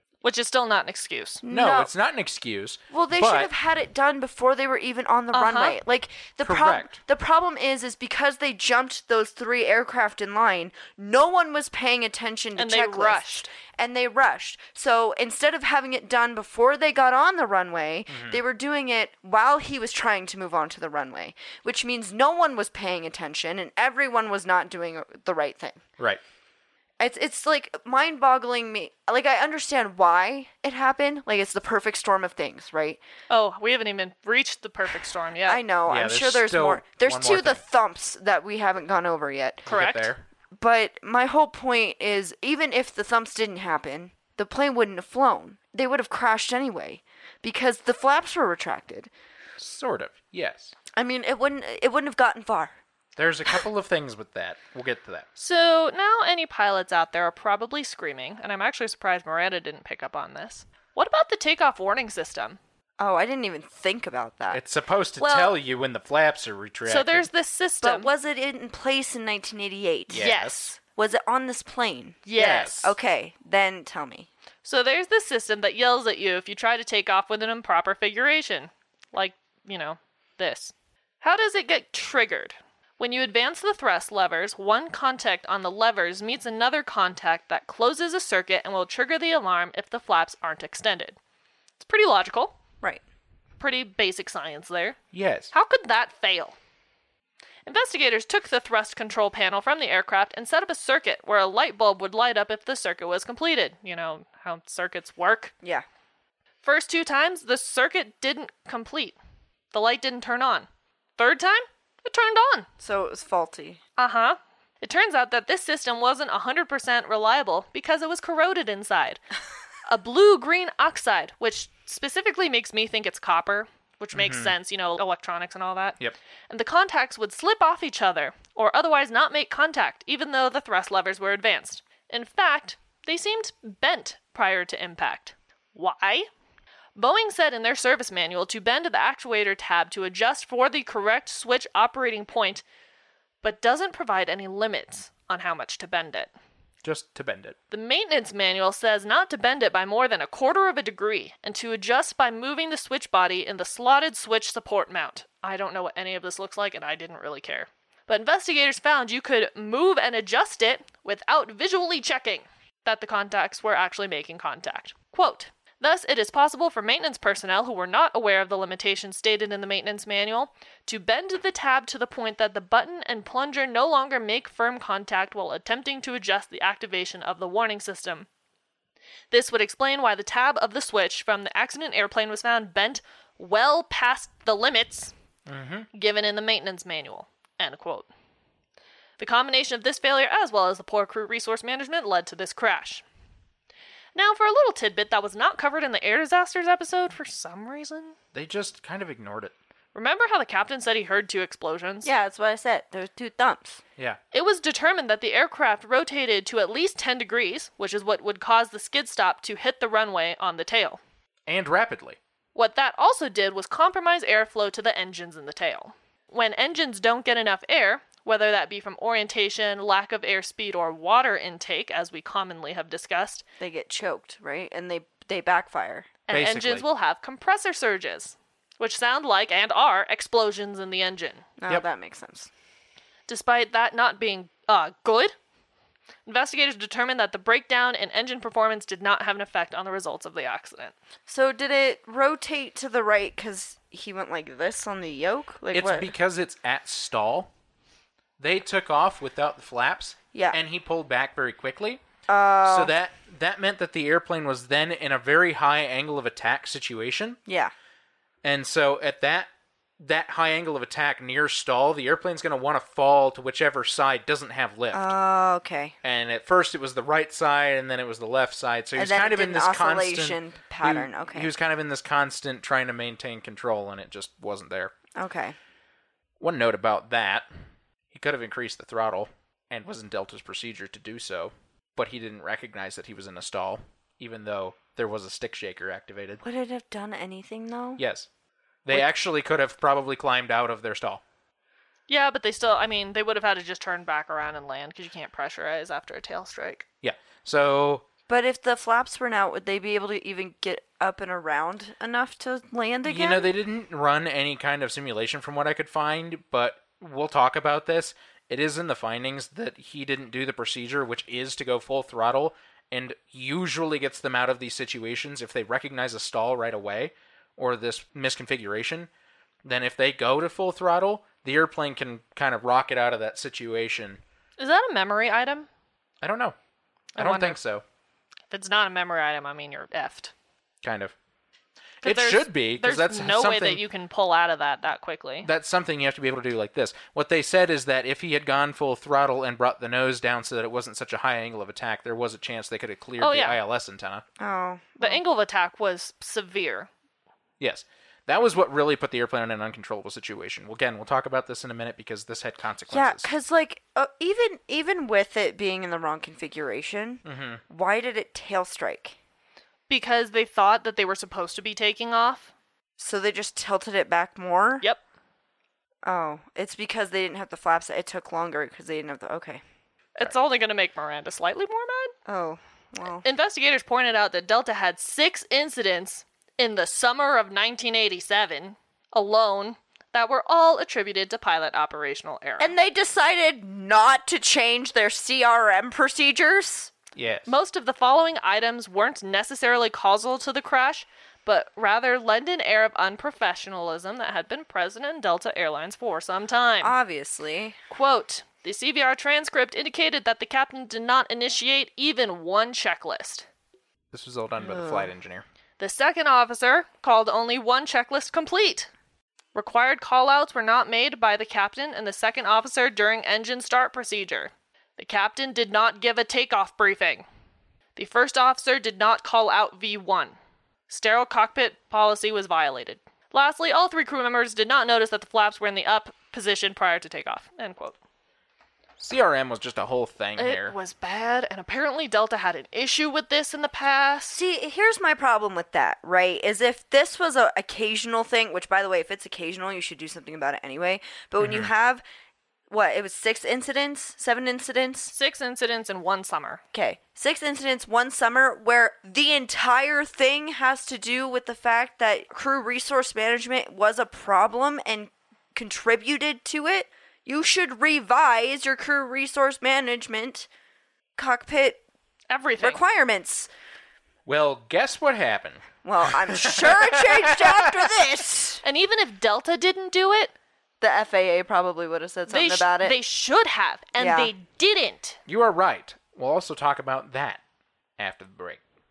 which is still not an excuse. No, it's not an excuse. Well, they should but have had it done before they were even on the Uh-huh. runway. Like the problem, Correct. the problem is, is because they jumped those three aircraft in line, no one was paying attention to And they checklists, rushed. and they rushed. So instead of having it done before they got on the runway, Mm-hmm. they were doing it while he was trying to move onto the runway, which means no one was paying attention and everyone was not doing the right thing. Right. It's it's like mind boggling me. Like I understand why it happened. Like it's the perfect storm of things, right? Oh, we haven't even reached the perfect storm yet. I know. Yeah, I'm there's sure there's still more. There's one two more of the thing. thumps that we haven't gone over yet. We'll get Correct. there. But my whole point is even if the thumps didn't happen, the plane wouldn't have flown. They would have crashed anyway because the flaps were retracted. Sort of. Yes. I mean, it wouldn't it wouldn't have gotten far. There's a couple of things with that. We'll get to that. So now any pilots out there are probably screaming, and I'm actually surprised Miranda didn't pick up on this. What about the takeoff warning system? Oh, I didn't even think about that. It's supposed to Well- tell you when the flaps are retracted. So there's this but system. was it in place in 1988? Yeah. Yes. Was it on this plane? Yes. Yes. Okay, then tell me. So there's this system that yells at you if you try to take off with an improper figuration, like, you know, this. How does it get triggered? When you advance the thrust levers, one contact on the levers meets another contact that closes a circuit and will trigger the alarm if the flaps aren't extended. It's pretty logical, Right. pretty basic science there. yes. How could that fail? Investigators took the thrust control panel from the aircraft and set up a circuit where a light bulb would light up if the circuit was completed. You know how circuits work. Yeah. First two times, the circuit didn't complete. The light didn't turn on. Third time, it turned on. So it was faulty. Uh huh. It turns out that this system wasn't 100% reliable because it was corroded inside. a blue green oxide, which specifically makes me think it's copper, which makes sense, you know, electronics and all that. Yep. And the contacts would slip off each other or otherwise not make contact, even though the thrust levers were advanced. In fact, they seemed bent prior to impact. Why? Boeing said in their service manual to bend the actuator tab to adjust for the correct switch operating point, but doesn't provide any limits on how much to bend it. Just to bend it. The maintenance manual says not to bend it by more than a quarter of a degree and to adjust by moving the switch body in the slotted switch support mount. I don't know what any of this looks like and I didn't really care. But investigators found you could move and adjust it without visually checking that the contacts were actually making contact. Quote Thus, it is possible for maintenance personnel who were not aware of the limitations stated in the maintenance manual to bend the tab to the point that the button and plunger no longer make firm contact while attempting to adjust the activation of the warning system. This would explain why the tab of the switch from the accident airplane was found bent well past the limits given in the maintenance manual. End quote. The combination of this failure as well as the poor crew resource management led to this crash. Now, for a little tidbit that was not covered in the air disasters episode for some reason. They just kind of ignored it. Remember how the captain said he heard two explosions? Yeah, that's what I said. There's two thumps. Yeah. It was determined that the aircraft rotated to at least 10 degrees, which is what would cause the skid stop to hit the runway on the tail. And rapidly. What that also did was compromise airflow to the engines in the tail. When engines don't get enough air, whether that be from orientation, lack of airspeed, or water intake, as we commonly have discussed, They get choked, right? And they they backfire. and Basically. engines will have compressor surges, which sound like and are explosions in the engine. No, Yep. that makes sense. Despite that not being uh, good, investigators determined that the breakdown in engine performance did not have an effect on the results of the accident. So did it rotate to the right because he went like this on the yoke? Like It's what? because it's at stall. They took off without the flaps. Yeah. Oh. And he pulled back very quickly. so that that meant that the airplane was then in a very high angle of attack situation. yeah. And so at that that high angle of attack near stall, the airplane's going to want to fall to whichever side doesn't have lift. Oh, okay. and at first it was the right side and then it was the left side. So he And was then kind it of did in an this oscillation constant pattern, he- okay. He was kind of in this constant trying to maintain control and it just wasn't there. Okay. One note about that, he could have increased the throttle and was in Delta's procedure to do so, but he didn't recognize that he was in a stall even though there was a stick shaker activated. Would it have done anything though? Yes. They actually could have probably climbed out of their stall. Yeah, but they still, I mean, they would have had to just turn back around and land because you can't pressurize after a tail strike. Yeah. So But if the flaps were out, would they be able to even get up and around enough to land again? You know, they didn't run any kind of simulation from what I could find, but we'll talk about this. It is in the findings that he didn't do the procedure, which is to go full throttle and usually gets them out of these situations if they recognize a stall right away or this misconfiguration. Then, if they go to full throttle, the airplane can kind of rocket out of that situation. Is that a memory item? I don't know. I, I don't wonder. think so. If it's not a memory item, I mean you're effed. Kind of. 'Cause It there's- should be because There's that's no something. way that you can pull out of that that quickly. that's something you have to be able to do like this. What they said is that if he had gone full throttle and brought the nose down so that it wasn't such a high angle of attack, there was a chance they could have cleared Oh, the yeah. ILS antenna. oh, the angle of attack was severe. Yes. That was what really put the airplane in an uncontrollable situation. Well, again, we'll talk about this in a minute because this had yeah, consequences. because like uh, even even with it being in the wrong configuration, Mm-hmm. why did it tail strike? Because they thought that they were supposed to be taking off. So they just tilted it back more. Yep. Oh, it's because they didn't have the flaps. It took longer because they didn't have the. Okay. It's only going to make Miranda slightly more mad. Oh, well. Investigators pointed out that Delta had six incidents in the summer of 1987 alone that were all attributed to pilot operational error. And they decided not to change their CRM procedures. yes. Most of the following items weren't necessarily causal to the crash, but rather lend an air of unprofessionalism that had been present in Delta Airlines for some time. Obviously. Quote The CVR transcript indicated that the captain did not initiate even one checklist. this was all done by the flight engineer. The second officer called only one checklist complete. Required callouts were not made by the captain and the second officer during engine start procedure. The captain did not give a takeoff briefing. The first officer did not call out V1. Sterile cockpit policy was violated. Lastly, all three crew members did not notice that the flaps were in the up position prior to takeoff. End quote. CRM was just a whole thing here. It was bad, and apparently Delta had an issue with this in the past. See, here's my problem with that, right? Is if this was a occasional thing, which by the way, if it's occasional, you should do something about it anyway. But when you have what, it was six incidents, seven incidents? Six incidents in one summer. Okay. Six incidents one summer where the entire thing has to do with the fact that crew resource management was a problem and contributed to it. You should revise your crew resource management cockpit Everything. requirements. Well, guess what happened? Well, I'm sure it changed after this. And even if Delta didn't do it, The FAA probably would have said they, something sh- about it. they should have, and Yeah. they didn't. You are right. We'll also talk about that after the break.